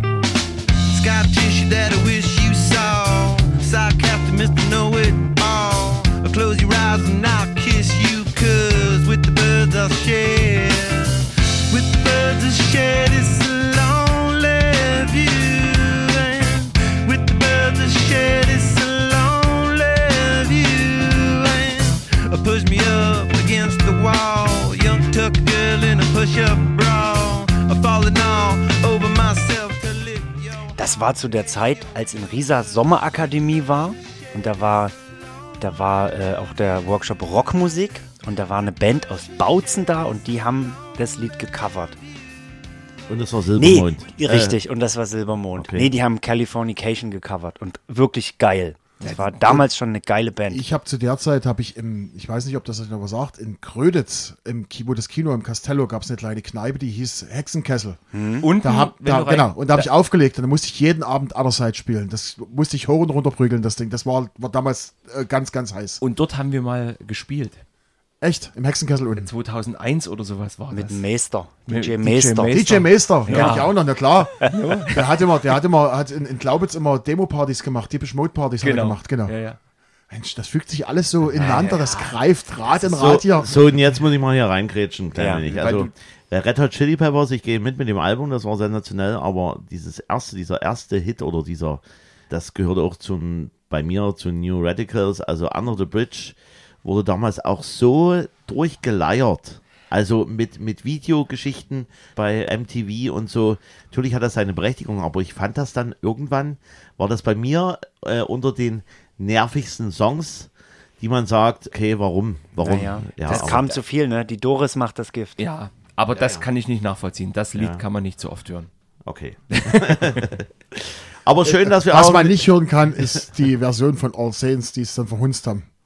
It's got tissue that I wish you saw. Sarcastic Mr. Know It All. I'll close your eyes and I'll kiss you, cause with the birds I'll share. With the birds I'll share this lonely view. And with the birds I'll share this lonely view. And uh, push me up against the wall. Young tuck girl in a push up bra. I'm falling all over myself to lift your Das war zu der Zeit, als in Riesa Sommerakademie war und da war, da war äh, auch der Workshop Rockmusik und da war eine Band aus Bautzen da und die haben das Lied gecovert. Und das war Nee, äh, Silbermond. richtig, und das war Silbermond. okay. Nee, die haben Californication gecovert und wirklich geil. Das war damals schon eine geile Band. Ich habe zu der Zeit, habe ich im, ich weiß nicht, ob das euch noch was sagt, in Kröditz, im Kibo des Kino, im Castello, gab es eine kleine Kneipe, die hieß Hexenkessel. Und Hm? Da hab, da, Hm. rein- genau, und da habe ich aufgelegt und da musste ich jeden Abend Otherseite spielen. Das musste ich hoch und runter prügeln, das Ding. Das war, war damals äh, ganz, ganz heiß. und dort haben wir mal gespielt. Echt, im Hexenkessel unten. 2001 oder sowas war mit das. dem Meister, Mit DJ DJ Meister. Meister. DJ Meister, ja. Ja. ich auch noch, na klar. Der hat immer, der hat immer, hat in, in Glaubitz immer Demo-Partys gemacht, typisch Mode-Partys hat er gemacht, genau. Ja, ja. Mensch, das fügt sich alles so ineinander, das greift Rad in Rad hier. So, so, und jetzt muss ich mal hier reingrätschen, klein Ja, wenig. weil Also, du- äh, Red Hot Chili Peppers, ich gehe mit mit dem Album, das war sensationell, aber dieses erste, dieser erste Hit oder dieser, das gehörte auch zum, bei mir zu New Radicals, also Under the Bridge, wurde damals auch so durchgeleiert. Also mit, mit Videogeschichten bei MTV und so. Natürlich hat das seine Berechtigung, aber ich fand das dann irgendwann, war das bei mir äh, unter den nervigsten Songs, die man sagt, okay, warum? Warum? Naja, Ja, das aber- kam zu viel, ne? Die Doris macht das Gift. ja, aber das kann ich nicht nachvollziehen. Das Lied kann man nicht so oft hören. Okay. Aber schön, dass wir Was auch. man nicht hören kann, ist die Version von All Saints, die es dann verhunzt haben.